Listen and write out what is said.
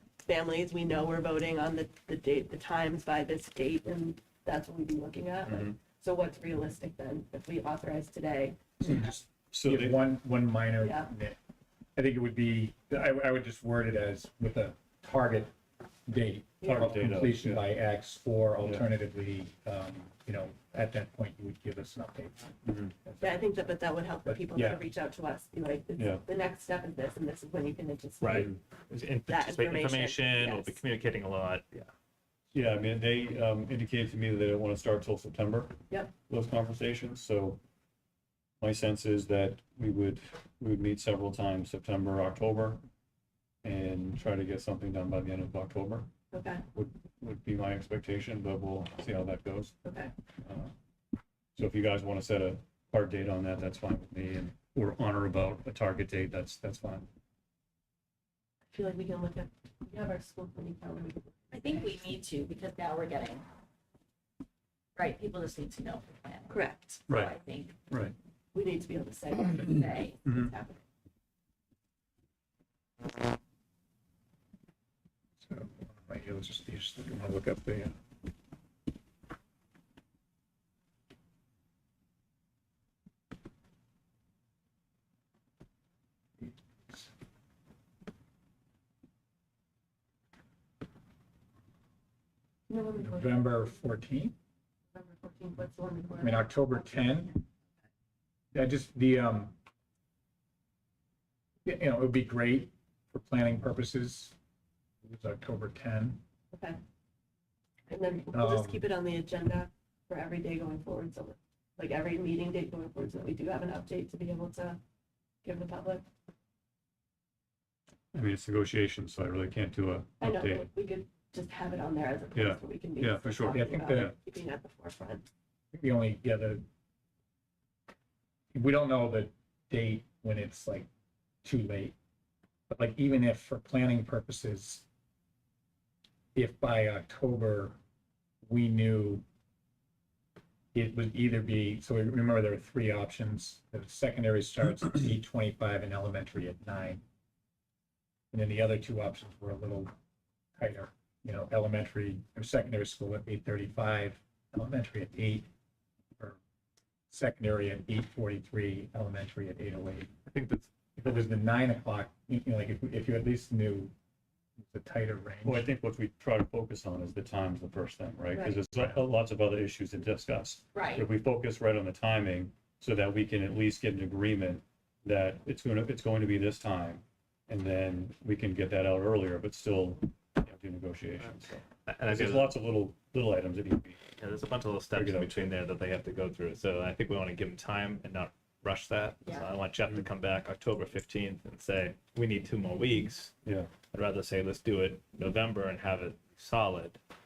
families, we know we're voting on the, the date, the times by this date, and that's what we'd be looking at? Like, So what's realistic then, if we authorize today? Just So give they, one, one minor Yeah. nit. I think it would be, I, I would just word it as with a target date Yeah. of Target date of, completion yeah. by X, or Yeah. alternatively, um, you know, at that point, you would give us an update. Mhm. Yeah, I think that, but that would help the But, people that yeah. reach out to us, be like, this- Yeah. the next step is this, and this is when you can anticipate. Right. And That participate in information, information, we'll be yes. communicating a lot. Yeah. yeah, I mean, they um, indicated to me that they don't want to start till September. Yep. Those conversations, so my sense is that we would, we would meet several times, September, October, and try to get something done by the end of October, Okay, would be my expectation, but we'll see how that goes. okay, Uh, So if you guys want to set a hard date on that, that's fine with me, and or honor about a target date, that's, that's fine. I feel like we can look at, we have our school committee calendar, we can I think we need to, because now we're getting, right, people just need to know. the plan. Correct. So Right. I think, Right. Mm-hmm. We need to be able to say what we say, think's happening. So, right here, let's just, you just want to look up the, uh, You know, when we go to November fourteenth, November 14th, what's the one before I mean, that? October ten. Yeah, just the, um, yeah, you know, it would be great for planning purposes. It was October ten. Okay. And then we'll just Um, keep it on the agenda for every day going forward, so like every meeting date going forward, so that we do have an update to be able to give the public. I mean, it's negotiations, so I really can't do a I know, update. but we could just have it on there as a Yeah, place where we can be. yeah, for sure. talking Yeah, I think about it, that- Keeping it at the forefront. The only, yeah, the, we don't know the date when it's like too late. But like even if for planning purposes, if by October, we knew it would either be, so we remember there are three options. The secondary starts at eight twenty-five and elementary at nine. And then the other two options were a little tighter, you know, elementary or secondary school at eight thirty-five, elementary at eight, or secondary at eight forty-three, elementary at eight oh eight. I think that's, If it was the nine o'clock, you know, like if, if you at least knew the tighter Well, I range. think what we try to focus on is the time's the first thing, right? Right. Because there's lo- uh, lots of other issues to discuss. right, If we focus right on the timing, so that we can at least get an agreement that it's going to, it's going to be this time, and then we can get that out earlier, but still you know, do negotiations. So and I think There's lots of little, little items that need to be, yeah, there's a bunch of little steps Figure in it out. between there that they have to go through. So I think we want to give them time and not rush that. So Yeah. I want Jeff to come back October 15th and say, we need two more weeks. yeah. I'd rather say let's do it November and have it solid